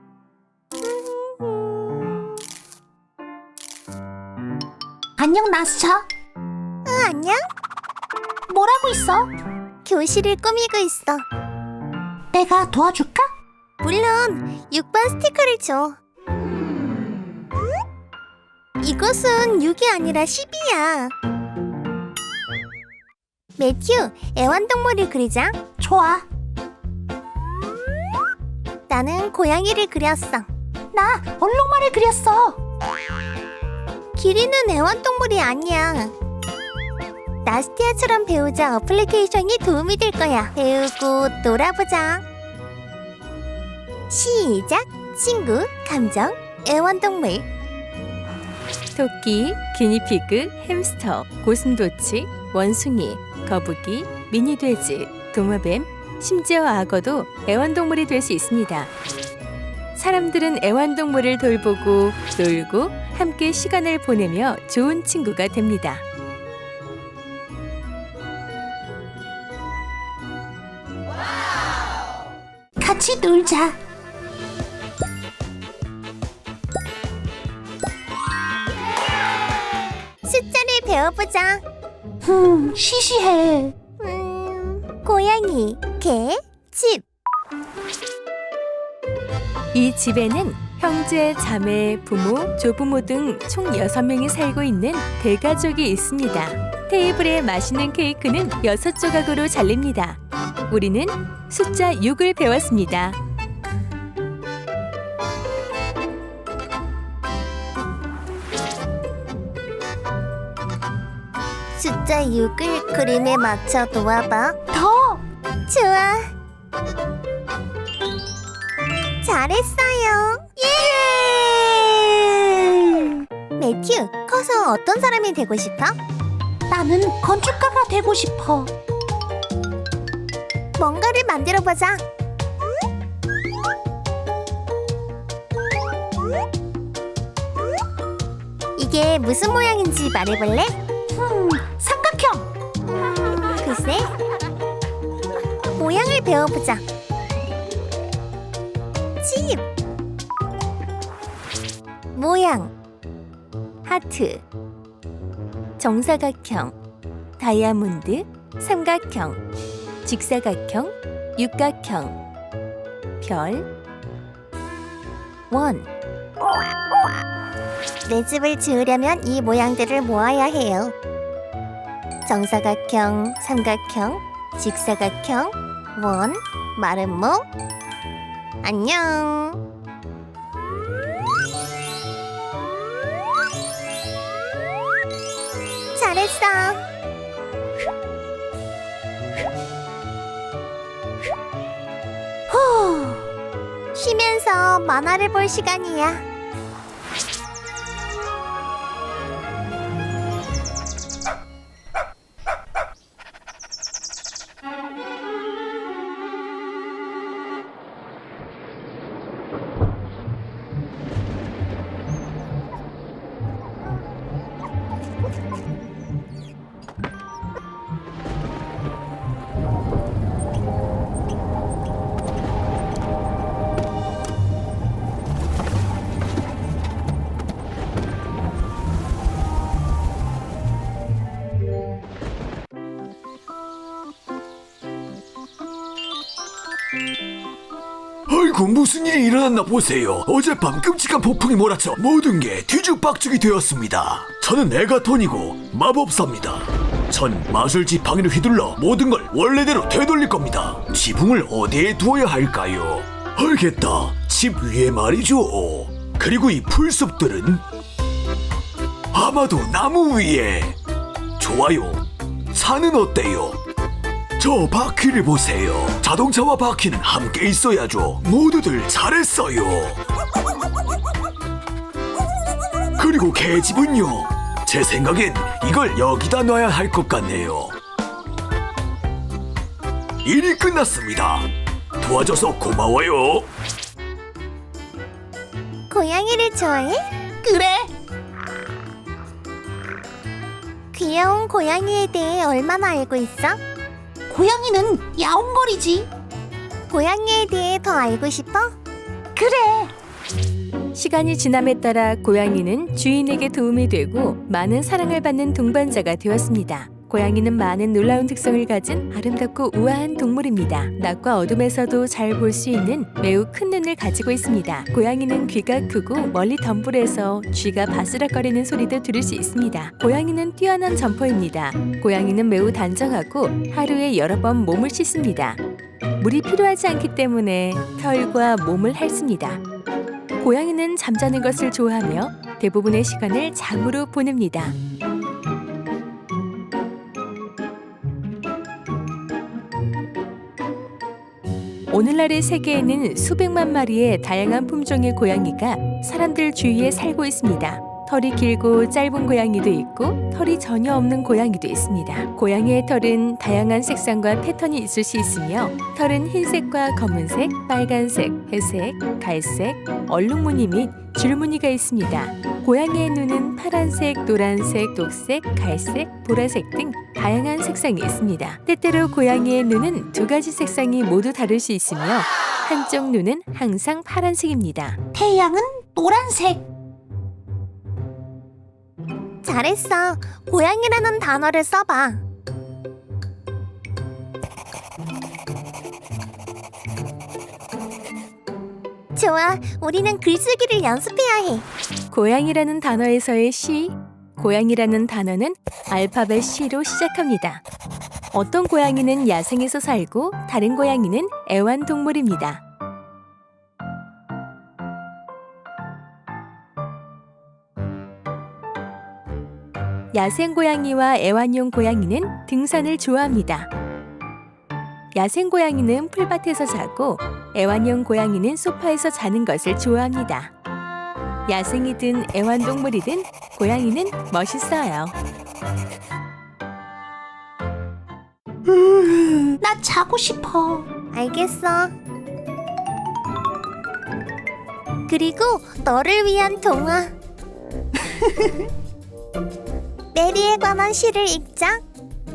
안녕 나스차. 응, 안녕? 뭐라고 있어? 교실을 꾸미고 있어. 내가 도와줄까? 물론 6번 스티커를 줘. 이것은 6이 아니라 10이야. 매튜, 애완동물을 그리자. 좋아. 나는 고양이를 그렸어. 나 얼룩말을 그렸어. 기린은 애완동물이 아니야. 나스티아처럼 배우자 어플리케이션이 도움이 될 거야. 배우고 놀아보자. 시작. 친구, 감정, 애완동물. 토끼, 기니피그, 햄스터, 고슴도치, 원숭이, 거북이, 미니돼지, 도마뱀, 심지어 악어도 애완동물이 될 수 있습니다. 사람들은 애완동물을 돌보고 놀고 함께 시간을 보내며 좋은 친구가 됩니다. 같이 놀자. 숫자를 배워보자. 흠, 시시해. 음, 고양이, 개, 집. 이 집에는 형제, 자매, 부모, 조부모 등총 6명이 살고 있는 대가족이 있습니다. 테이블에 맛있는 케이크는 6조각으로 잘립니다. 우리는 숫자 6을 배웠습니다. 숫자 6을 그림에 맞춰 놓아봐. 더. 좋아. 잘했어요. 예! 매튜, 커서 어떤 사람이 되고 싶어? 나는 건축가가 되고 싶어. 뭔가를 만들어 보자. 이게 무슨 모양인지 말해볼래? 배워보자. 집. 모양. 하트, 정사각형, 다이아몬드, 삼각형, 직사각형, 육각형, 별, 원, 내 집을 지으려면 이 모양들을 모아야 해요. 정사각형, 삼각형, 직사각형, 원, 목. 안녕. 잘했어. 후. 쉬면서 만화를 볼 시간이야. 무슨 일이 일어났나 보세요. 어젯밤 끔찍한 폭풍이 몰아쳐 모든 게 뒤죽박죽이 되었습니다. 저는 에가톤이고 마법사입니다. 전 마술지 방해를 휘둘러 모든 걸 원래대로 되돌릴 겁니다. 지붕을 어디에 두어야 할까요? 알겠다. 집 위에 말이죠. 그리고 이 풀숲들은 아마도 나무 위에. 좋아요. 산은 어때요? 저 바퀴를 보세요. 자동차와 바퀴는 함께 있어야죠. 모두들 잘했어요. 그리고 개집은요. 제 생각엔 이걸 여기다 놔야 할 것 같네요. 일이 끝났습니다. 도와줘서 고마워요. 고양이를 좋아해? 그래. 귀여운 고양이에 대해 얼마나 알고 있어? 고양이는 야옹거리지. 고양이에 대해 더 알고 싶어? 그래. 시간이 지남에 따라 고양이는 주인에게 도움이 되고 많은 사랑을 받는 동반자가 되었습니다. 고양이는 많은 놀라운 특성을 가진 아름답고 우아한 동물입니다. 낮과 어둠에서도 잘 볼 수 있는 매우 큰 눈을 가지고 있습니다. 고양이는 귀가 크고 멀리 덤불에서 쥐가 바스락거리는 소리도 들을 수 있습니다. 고양이는 뛰어난 점퍼입니다. 고양이는 매우 단정하고 하루에 여러 번 몸을 씻습니다. 물이 필요하지 않기 때문에 털과 몸을 핥습니다. 고양이는 잠자는 것을 좋아하며 대부분의 시간을 잠으로 보냅니다. 오늘날의 세계에는 수백만 마리의 다양한 품종의 고양이가 사람들 주위에 살고 있습니다. 털이 길고 짧은 고양이도 있고 털이 전혀 없는 고양이도 있습니다. 고양이의 털은 다양한 색상과 패턴이 있을 수 있으며 털은 흰색과 검은색, 빨간색, 회색, 갈색, 얼룩무늬 및 줄무늬가 있습니다. 고양이의 눈은 파란색, 노란색, 녹색, 갈색, 보라색 등 다양한 색상이 있습니다. 때때로 고양이의 눈은 두 가지 색상이 모두 다를 수 있으며 한쪽 눈은 항상 파란색입니다. 태양은 노란색. 잘했어. 고양이라는 단어를 써봐. 좋아, 우리는 글쓰기를 연습해야 해. 고양이라는 단어에서의 시, 고양이라는 단어는 알파벳 C로 시작합니다. 어떤 고양이는 야생에서 살고 다른 고양이는 애완동물입니다. 야생 고양이와 애완용 고양이는 등산을 좋아합니다. 야생 고양이는 풀밭에서 자고 애완용 고양이는 소파에서 자는 것을 좋아합니다. 야생이든 애완동물이든 고양이는 멋있어요. 나 자고 싶어. 알겠어. 그리고 너를 위한 동화. 메리에 관한 시를 읽자.